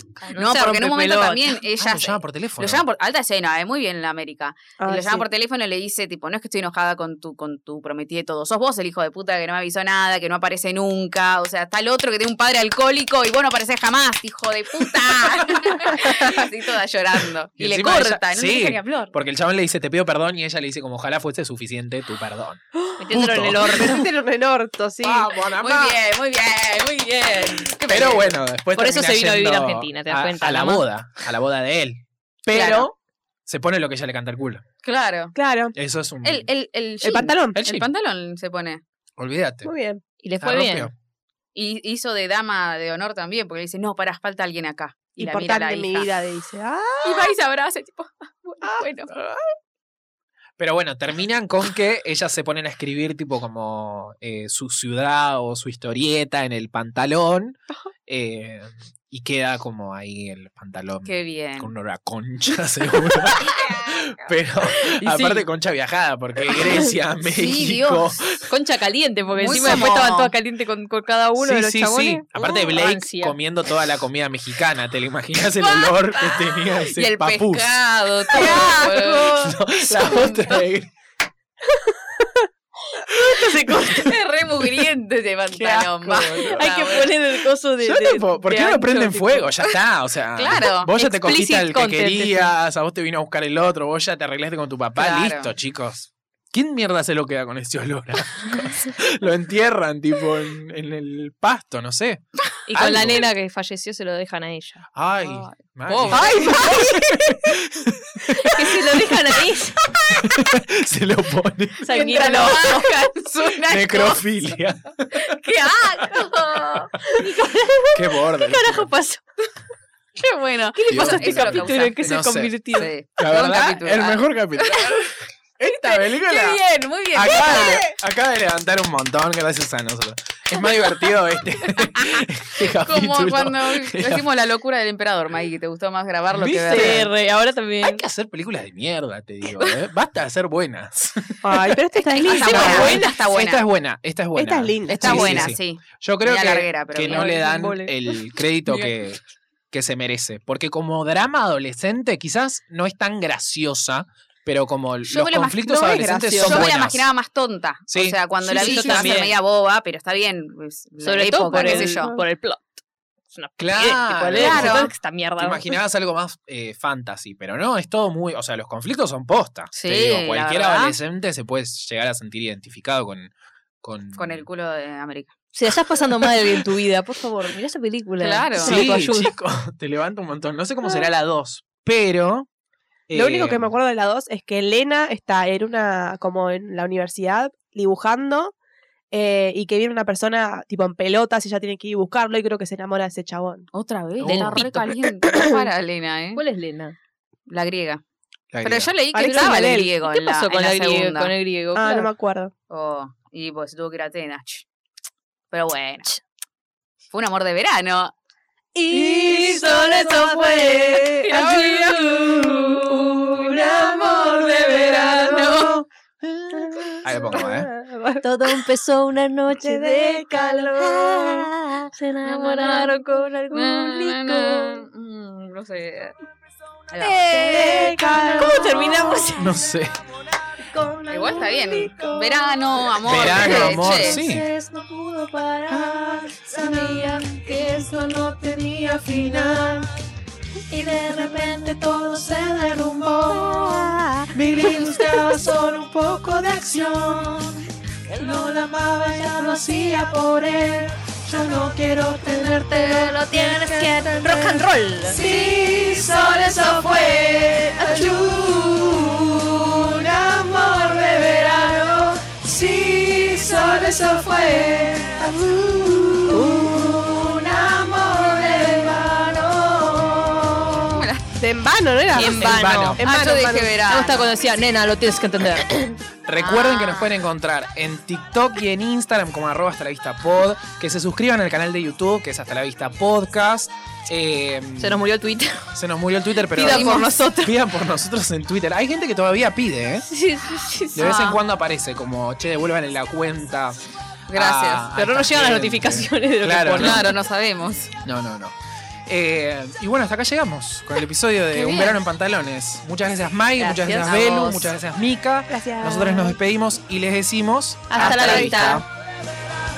No, se porque en un rompe momento pelota. también Ah, ella... lo llama por teléfono. Lo llaman por alta escena, eh, muy bien en la América. Ah, y lo llama sí. por teléfono y le dice, tipo, no es que estoy enojada con tu, con tu prometido y todo. Sos vos el hijo de puta que no me avisó nada, que no aparece nunca. O sea, está el otro que tiene un padre alcohólico y vos no apareces jamás, hijo de puta. Así toda llorando. Y, Y le encima corta, ella- no sí. le deja ni hablar. Porque el chabón le dice, te pido perdón, y ella le dice, como ojalá fuese suficiente tu perdón. Metiéndolo en el horno. Metieron en orto, sí. Vamos, Muy bien, muy bien, muy bien. Qué Pero bien. bueno, después Por eso termina se vino a vivir a yendo Argentina, ¿te das cuenta, A la Lama? boda, a la boda de él. Pero Claro. se pone lo que ella le canta al culo. Claro. Claro. Eso es un. El, el, el, El jean, pantalón. Mm. El el jean. pantalón se pone. Olvídate. Muy bien. Y le La fue bien. rompió. Y hizo de dama de honor también, porque le dice, no, pará, falta alguien acá. Y la mira la Importante en mi hija. vida, dice. Ah, Y va y se abraza, tipo, "Ah, bueno, bueno. Pero bueno, terminan con que ellas se ponen a escribir tipo como eh, su ciudad o su historieta en el pantalón. eh, y queda como ahí el pantalón Qué bien. con una concha seguro. Pero aparte concha viajada, porque Grecia, México. Sí, Dios. Concha caliente, porque Muy encima después como- estaban todas calientes con, con cada uno de los chabones. Aparte Mm, Blake rancia. comiendo toda la comida mexicana, ¿te lo imaginas el olor que tenía ese Y el papús? pescado, ¡Qué todo. asco! La otra de Grecia. es re mugriente ese pantalón. asco, va. boludo. Hay que poner el coso de. Yo de- no puedo- ¿Por de qué no lo ancho, prenden tipo? fuego? Ya está, o sea. Claro, Vos ya te cogiste explicit al que content, querías, a vos te vino a buscar el otro, vos ya te arreglaste con tu papá, Claro. listo, chicos. ¿Quién mierda se lo queda con ese olor? a cosas? lo entierran, tipo, en, en el pasto, no sé. Y con la Algo. nena que falleció se lo dejan a ella. Ay, Ay, Mari. pobre. Que se lo dejan a ella. se lo pone. Mientras lo Sanguinario. bajan, es una Necrofilia. cosa- ¡Qué asco! Qué borde. ¿Qué pasó? ¡Qué bueno! ¿Qué le pasó a este capítulo en que se No sé. convirtió? La verdad, el mejor capítulo. Esta película. ¡Qué bien, muy Ah, bien! Acaba de, acaba de levantar un montón, gracias a nosotros. Es más divertido este, este capítulo. Ah, Como cuando hicimos la locura del emperador, Maggie, que te gustó más grabarlo que ¿Viste? verlo. TR, ahora también. Hay que hacer películas de mierda, te digo. ¿eh? Basta de hacer buenas. Ay, pero esta está linda. Ah, Está buena, buena, está Esta es buena. buena, esta es buena. Esta es linda. Está Sí, sí, buena, sí. sí. Yo creo Media que, larguera, pero que bien. no le dan Embole. el crédito que, que se merece. Porque como drama adolescente quizás no es tan graciosa, pero como Yo los me lo imag- conflictos no es adolescentes son gracioso. Yo me la buenas. imaginaba más tonta. Sí. O sea, cuando Sí, la sí, vi yo yo estaba también. media boba, pero está bien. pues, la Sobre todo época, por qué el, sé yo. por el plot. Es una Claro. estupidez, tipo, leer Claro. todo esta mierda. Te imaginabas algo más eh, fantasy, pero no, es todo muy. O sea, los conflictos son posta. Sí, Te digo, la cualquier verdad. adolescente se puede llegar a sentir identificado con. Con, Con el culo de América. Si la estás pasando mal en tu vida, por favor, mira esa película. Claro. Eso Sí, te ayuda. chico, te levanta un montón. No sé cómo Ah. será la 2, pero. Lo único que eh, me acuerdo de la 2 es que Elena está en una, como en la universidad, dibujando, eh, y que viene una persona tipo en pelotas y ella tiene que ir a buscarlo y creo que se enamora de ese chabón. Otra vez. Oh. Está re caliente. Para Elena, ¿eh? ¿Cuál es Lena? La griega. la Pero idea. yo leí que Alexa estaba el Valel. griego. ¿Qué en pasó en con, la griego, segunda. con el griego? Ah, Claro. no me acuerdo. Oh, y pues tuvo que ir a Atenas. ch. Pero bueno. Fue un amor de verano. Y solo eso fue un amor de verano. Ahí lo pongo, ¿eh? Todo empezó una noche de calor. Se enamoraron con Na, na, na. Mm, No sé. Ahí va. ¿Cómo terminamos? No sé. Igual está bien. Verano, amor. Verano, che, amor, che. Ah, sí. No pudo parar, sabía que eso no tenía final. Y de repente todo se derrumbó. Mi gris buscaba solo un poco de acción. Él no la amaba, ya lo hacía por él. Yo no quiero tenerte, Lo tienes que rock and roll. Sí, solo eso fue. Achú, un amor de verano. Sí, solo eso fue. Achú, un amor de verano. De en vano, ¿no era? En vano. vano. En Ah, vano, yo en dije vano. Me verano. gusta cuando decía, nena, lo tienes que entender. Recuerden que Ah. nos pueden encontrar en TikTok y en Instagram como arroba hasta la vista pod. Que se suscriban al canal de YouTube, que es hasta la vista podcast. Eh, Se nos murió el Twitter. se nos murió el Twitter, pero Pidan por nosotros. pidan por nosotros en Twitter. Hay gente que todavía pide, ¿eh? Sí, sí, sí, sí. De vez en Ah. cuando aparece como, che, devuelvan la cuenta. Gracias. a- a Pero no esta llegan las gente". notificaciones de lo Claro, que ponen. Claro, no sabemos. No, no, no. Eh, y bueno, hasta acá llegamos con el episodio Qué de Un bien. Verano en Pantalones. Muchas gracias Mai, muchas Gracias gracias a Belu, vos. muchas gracias Mika. Gracias. Nosotros nos despedimos y les decimos Hasta la vista.